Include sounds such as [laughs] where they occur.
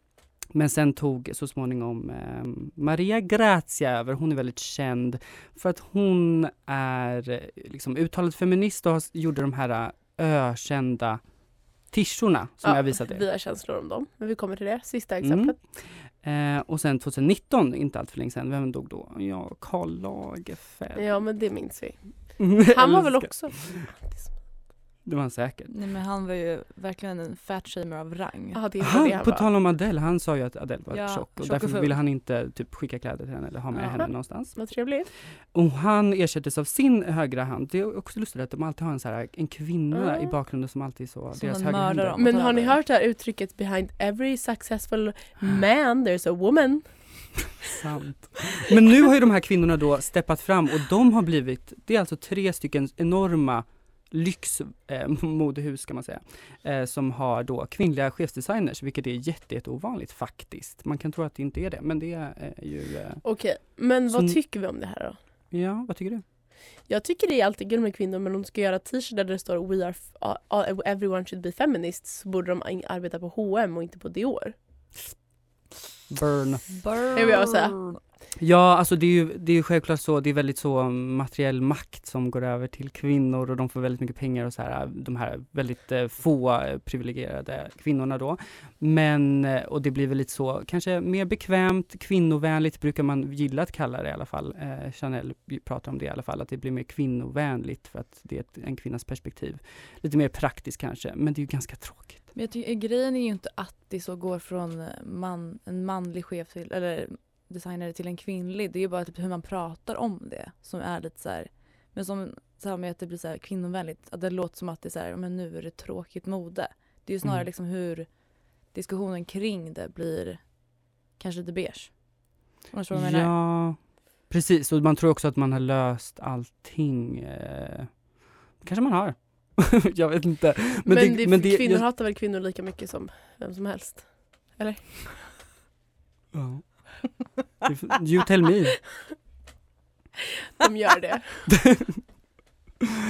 Men sen tog så småningom eh, Maria Grazia över. Hon är väldigt känd för att hon är eh, liksom uttalad feminist och har, gjorde de här eh, ökända tischerna som Ja, jag visade er. Vi har känslor om dem, men vi kommer till det. Sista Mm. exemplet. Eh, och sen 2019, inte allt för länge sedan, vem dog då? Ja, Karl Lagerfeld. Ja, men det minns vi. [laughs] Han var väl Älskar. också... Det var han säkert. Nej men han var ju verkligen en fat shamer av rang. Ja, det var det Han, han på var. tal om Adele, han sa ju att Adele var Ja, tjock och tjock och därför ful. ville han inte typ skicka kläder till henne eller ha med Ja. henne någonstans. Vad trevligt. Och han ersattes av sin högra hand. Det är också lustigt att de alltid har en, så här, en kvinna Ah. i bakgrunden som alltid är så, Som deras de högra mördar händer. dem. Men tar har ni över. hört det här uttrycket behind every successful Mm. man there's a woman? Sant. Men nu har ju de här kvinnorna då steppat fram och de har blivit, det är alltså tre stycken enorma lyxmodehus eh, modehus kan man säga, eh, som har då kvinnliga chefsdesigners, vilket är jätte, jätte ovanligt faktiskt. Man kan tro att det inte är det, men det är eh, ju, eh, Okej, men Så vad ni- tycker vi om det här då? ja vad tycker du? Jag tycker det är alltid kul med kvinnor men om de ska göra t-shirt där det står We are f- a- a- everyone should be feminist så borde de in- arbeta på H&M och inte på Dior. Burn. Burn. Det vill jag säga. Ja, alltså det är ju, det är ju självklart så, det är väldigt så materiell makt som går över till kvinnor och de får väldigt mycket pengar och så här, de här väldigt eh, få eh, privilegierade kvinnorna då. Men, eh, och det blir väl lite så, kanske mer bekvämt, kvinnovänligt brukar man gilla att kalla det i alla fall. Eh, Chanel pratar om det i alla fall, att det blir mer kvinnovänligt för att det är ett, en kvinnas perspektiv. Lite mer praktiskt kanske, men det är ju ganska tråkigt. Men jag tycker, grejen är ju inte att det så går från man, en manlig chef till, eller designare till en kvinnlig. Det är ju bara typ hur man pratar om det som är lite så här, men som så här med att det blir så här kvinnovänligt, att det låter som att det är så här, men nu är det tråkigt mode. Det är ju snarare Mm. liksom hur diskussionen kring det blir kanske lite beige. Om du förstår vad jag menar? Ja, precis. Och man tror också att man har löst allting. Eh, kanske man har. [laughs] jag vet inte. Men, det- det, men det- kvinnor jag- hatar väl kvinnor lika mycket som vem som helst? Ja. You tell me. [laughs] De gör [laughs] det.